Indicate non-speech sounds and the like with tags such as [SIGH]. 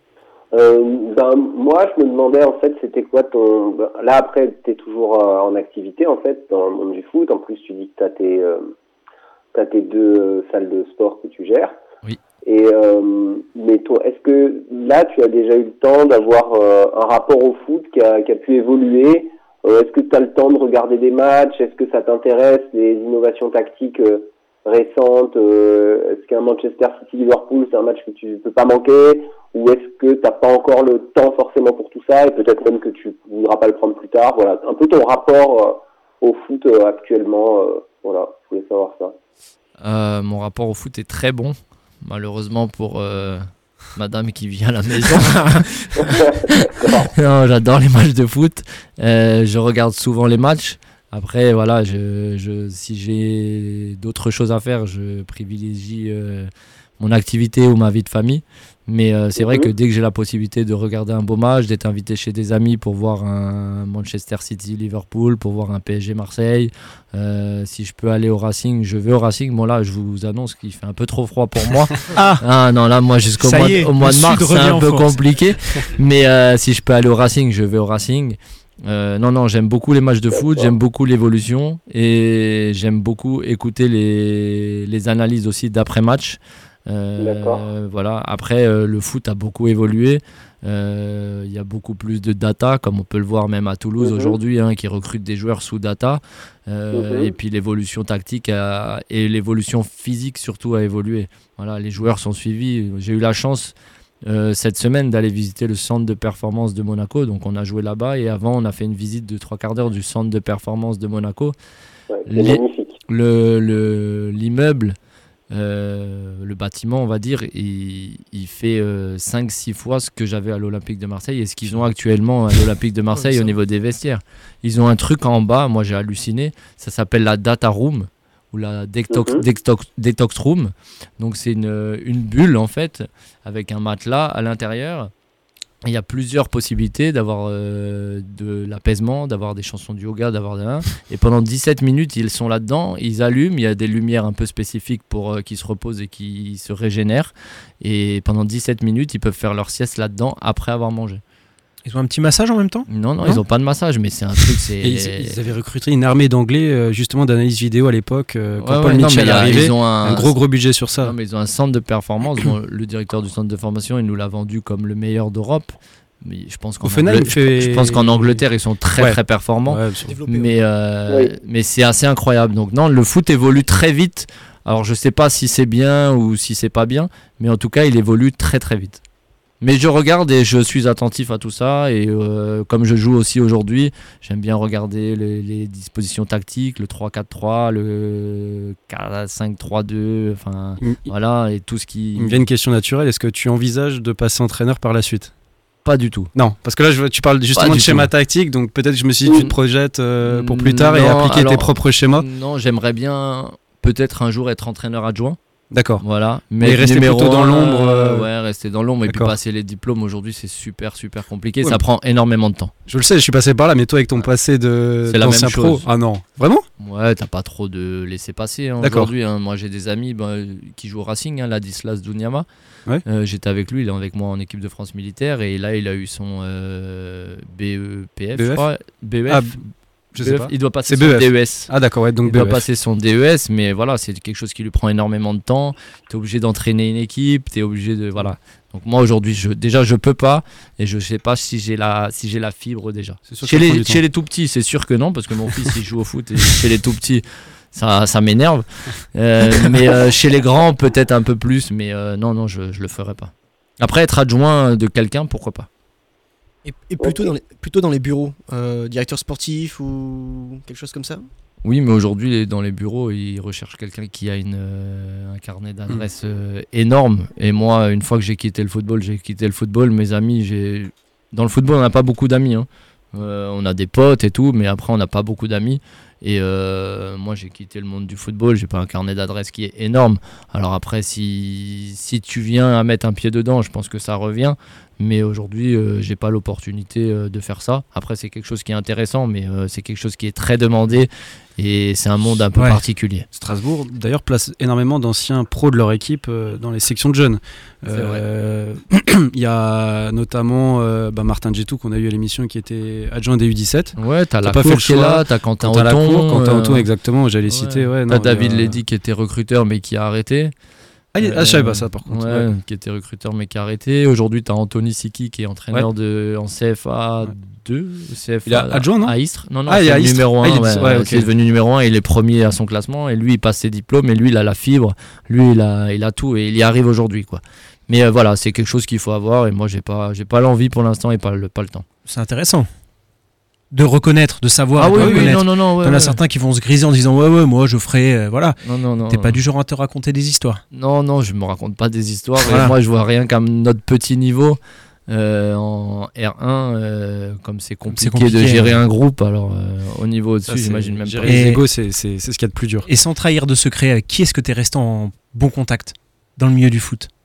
Euh, ben, moi, je me demandais en fait, c'était quoi ton. ben, Là, après, tu es toujours euh, en activité en fait, dans le monde du foot. En plus, tu dis que tu as, tes euh, t'as tes deux euh, salles de sport que tu gères. Oui. Et, euh, mais toi, est-ce que là, tu as déjà eu le temps d'avoir euh, un rapport au foot qui a, qui a pu évoluer Euh, Est-ce que tu as le temps de regarder des matchs Est-ce que ça t'intéresse, les innovations tactiques euh, récentes Euh, Est-ce qu'un Manchester City-Liverpool, c'est un match que tu peux pas manquer ou est-ce que t'as pas encore le temps forcément pour tout ça et peut-être même que tu voudras pas le prendre plus tard voilà un peu ton rapport euh, au foot euh, actuellement euh, voilà je voulais savoir ça Euh, mon rapport au foot est très bon, malheureusement pour euh, madame qui vit à la maison. [LAUGHS] Non, j'adore les matchs de foot. Euh, je regarde souvent les matchs. Après, voilà, je, je- si j'ai d'autres choses à faire, je privilégie euh, mon activité ou ma vie de famille. Mais euh, c'est vrai que dès que j'ai la possibilité de regarder un beau match, d'être invité chez des amis pour voir un Manchester City Liverpool, pour voir un PSG Marseille, euh, si je peux aller au Racing, je vais au Racing. Bon là, je vous annonce qu'il fait un peu trop froid pour moi. [LAUGHS] Ah. non, là moi jusqu'au Ça mois, y est, au mois le de Sud mars, c'est revient un en peu force. [LAUGHS] compliqué. Mais euh, si je peux aller au Racing, je vais au Racing. Euh, non, non, j'aime beaucoup les matchs de foot, j'aime beaucoup l'évolution et j'aime beaucoup écouter les, les analyses aussi d'après-match. Euh, D'accord. voilà. Après, euh, le foot a beaucoup évolué. Euh, Il y a beaucoup plus de data, comme on peut le voir même à Toulouse Mhm. aujourd'hui, hein, qui recrute des joueurs sous data. Euh, Mhm. Et puis l'évolution tactique a- et l'évolution physique surtout a évolué. Voilà, les joueurs sont suivis. J'ai eu la chance euh, cette semaine d'aller visiter le centre de performance de Monaco. Donc on a joué là-bas et avant on a fait une visite de trois quarts d'heure du centre de performance de Monaco. Ouais, c'est Les- magnifique Le- le- L'immeuble, euh, le bâtiment, on va dire, il, il fait 5-6 fois ce que j'avais à l'Olympique de Marseille et ce qu'ils ont actuellement à l'Olympique de Marseille Ouais, au ça. niveau des vestiaires. Ils ont un truc en bas, moi j'ai halluciné, ça s'appelle la Data Room ou la Detox, Mhm. Detox- Detox Room. Donc c'est une, une bulle en fait avec un matelas à l'intérieur. Il y a plusieurs possibilités d'avoir euh, de l'apaisement, d'avoir des chansons de yoga, d'avoir des... Et pendant 17 minutes, ils sont là-dedans, ils allument, il y a des lumières un peu spécifiques pour euh, qui se reposent et qui se régénèrent. Et pendant 17 minutes, ils peuvent faire leur sieste là-dedans après avoir mangé. Ils ont un petit massage en même temps Non, non, Non. ils n'ont pas de massage, mais c'est un truc, c'est... Et ils, ils avaient recruté une armée d'anglais, euh, justement, d'analyse vidéo à l'époque, euh, Ouais, quand ouais, Paul non, mais Mitchell est il y a- arrivé. ils ont Un gros, gros budget sur ça. Non, mais ils ont un centre de performance. Bon, le directeur du centre de formation, il nous l'a vendu comme le meilleur d'Europe. Mais je pense qu'en Hoffenheim Angle- fait- je pense qu'en Angleterre, ils sont très Ouais. très performants. Ouais, sur- Développé, ouais. Mais euh, Oui. mais c'est assez incroyable. Donc non, le foot évolue très vite. Alors je sais pas si c'est bien ou si c'est pas bien, mais en tout cas, il évolue très très vite. Mais je regarde et je suis attentif à tout ça. Et euh, comme je joue aussi aujourd'hui, j'aime bien regarder les, les dispositions tactiques, le 3-4-3, le 4-5-3-2, enfin Il- il- voilà, et tout ce qui. Mm. il me vient une question naturelle. Est-ce que tu envisages de passer entraîneur par la suite Pas du tout. Non, parce que là, je vois- tu parles justement du de schéma tout. tactique, donc peut-être que je me suis dit que tu te projettes euh, pour plus tard et Non, appliquer alors- tes propres schémas. Non, j'aimerais bien peut-être un jour être entraîneur adjoint. D'accord. Voilà. Mais Et rester numéro plutôt dans un, l'ombre, euh, Ouais, rester dans l'ombre et puis d'accord. passer les diplômes aujourd'hui, c'est super, super compliqué. Ouais, ça mais- prend énormément de temps. Je le sais, je suis passé par là, mais toi avec ton passé de C'est la d'ancien même pro. chose. Ah non. Vraiment Ouais, t'as pas trop de laisser passer hein, D'accord. aujourd'hui. hein. Moi, j'ai des amis ben, euh, qui jouent au Racing, hein, Ladislas Dunyama. Ouais. Euh, J'étais avec lui, il est avec moi en équipe de France militaire et là, il a eu son euh, BEPF, je BEF? crois. E BEF. E Ah, Je sais BEF, pas. E Il doit passer C'est son BEF. DES. Ah d'accord, ouais, donc il doit BEF. passer son DES, mais voilà, c'est quelque chose qui lui prend énormément de temps. T'es obligé d'entraîner une équipe, t'es obligé de voilà. Donc moi aujourd'hui, je, déjà je peux pas et je sais pas si j'ai la si j'ai la fibre déjà. C'est sûr que Chez ça prend les, du temps. chez les tout petits, c'est sûr que non, parce que mon fils il joue au foot et chez les tout petits, ça, ça m'énerve. Euh, mais euh, chez les grands, peut-être un peu plus, mais euh, non, non, je, je le ferai pas. Après, être adjoint de quelqu'un, pourquoi pas Et, et plutôt, dans les, plutôt dans les bureaux, euh, directeur sportif ou quelque chose comme ça Oui, mais aujourd'hui, les- dans les bureaux, ils recherchent quelqu'un qui a une, euh, un carnet d'adresses euh, énorme. Et moi, une fois que j'ai quitté le football, j'ai quitté le football. Mes amis, j'ai. Dans le football, on n'a pas beaucoup d'amis. hein. Euh, on a des potes et tout, mais après, on n'a pas beaucoup d'amis. Et euh, moi, j'ai quitté le monde du football. J'ai pas un carnet d'adresses qui est énorme. Alors après, si, si tu viens à mettre un pied dedans, je pense que ça revient. Mais aujourd'hui, euh, j'ai pas l'opportunité euh, de faire ça. Après, c'est quelque chose qui est intéressant, mais euh, c'est quelque chose qui est très demandé. Et c'est un monde un peu Ouais. particulier. Strasbourg, d'ailleurs, place énormément d'anciens pros de leur équipe euh, dans les sections de jeunes. Euh, [CLEARS THROAT] Il y a notamment euh, bah, Martin Djetou qu'on a eu à l'émission qui était adjoint des U17. Ouais, t'as T'as la pas fait cour le qui est choix. là, t'as Quentin Quentin Auton. Lacour, Quentin euh, Auton, exactement, j'allais ouais. citer. Ouais, t'as non, David il y a- Ledy qui était recruteur mais qui a arrêté. Ah, il- ah, je savais pas ça par contre. euh, Ouais, ouais. qui était recruteur mais qui a arrêté. Aujourd'hui, t'as Anthony Siki qui est entraîneur de, en CFA Ouais. 2. ou CFA Il a adjoint, non À Istres. Non, non, Ah, il est à c'est le Istres. numéro Ah, 1. il est- ouais, ok. C'est devenu numéro 1. Il est premier à son classement. Et lui, il passe ses diplômes. Et lui, il a la fibre. Lui, il a, il a tout. Et il y arrive aujourd'hui. quoi. Mais euh, voilà, c'est quelque chose qu'il faut avoir. Et moi, j'ai pas, j'ai pas l'envie pour l'instant et pas le, pas le temps. C'est intéressant. De reconnaître, de Ah savoir. de reconnaître. Ah non, non. Il y en a certains qui vont se griser en disant Ouais, ouais, moi je ferai. euh, voilà. Non, non, non. T'es pas du genre à te raconter des histoires. Non, non, je me raconte pas des histoires. et Voilà. moi, je vois rien qu'à notre petit niveau euh, en R1, euh, comme c'est compliqué, c'est compliqué, de gérer ouais. un groupe. Alors, euh, au niveau Ça, au-dessus, c'est- j'imagine même gérer pas. les Et- égos, c'est c'est- c'est ce qu'il y a de plus dur. Et sans trahir de secret, avec qui est-ce que t'es resté en bon contact dans le milieu du foot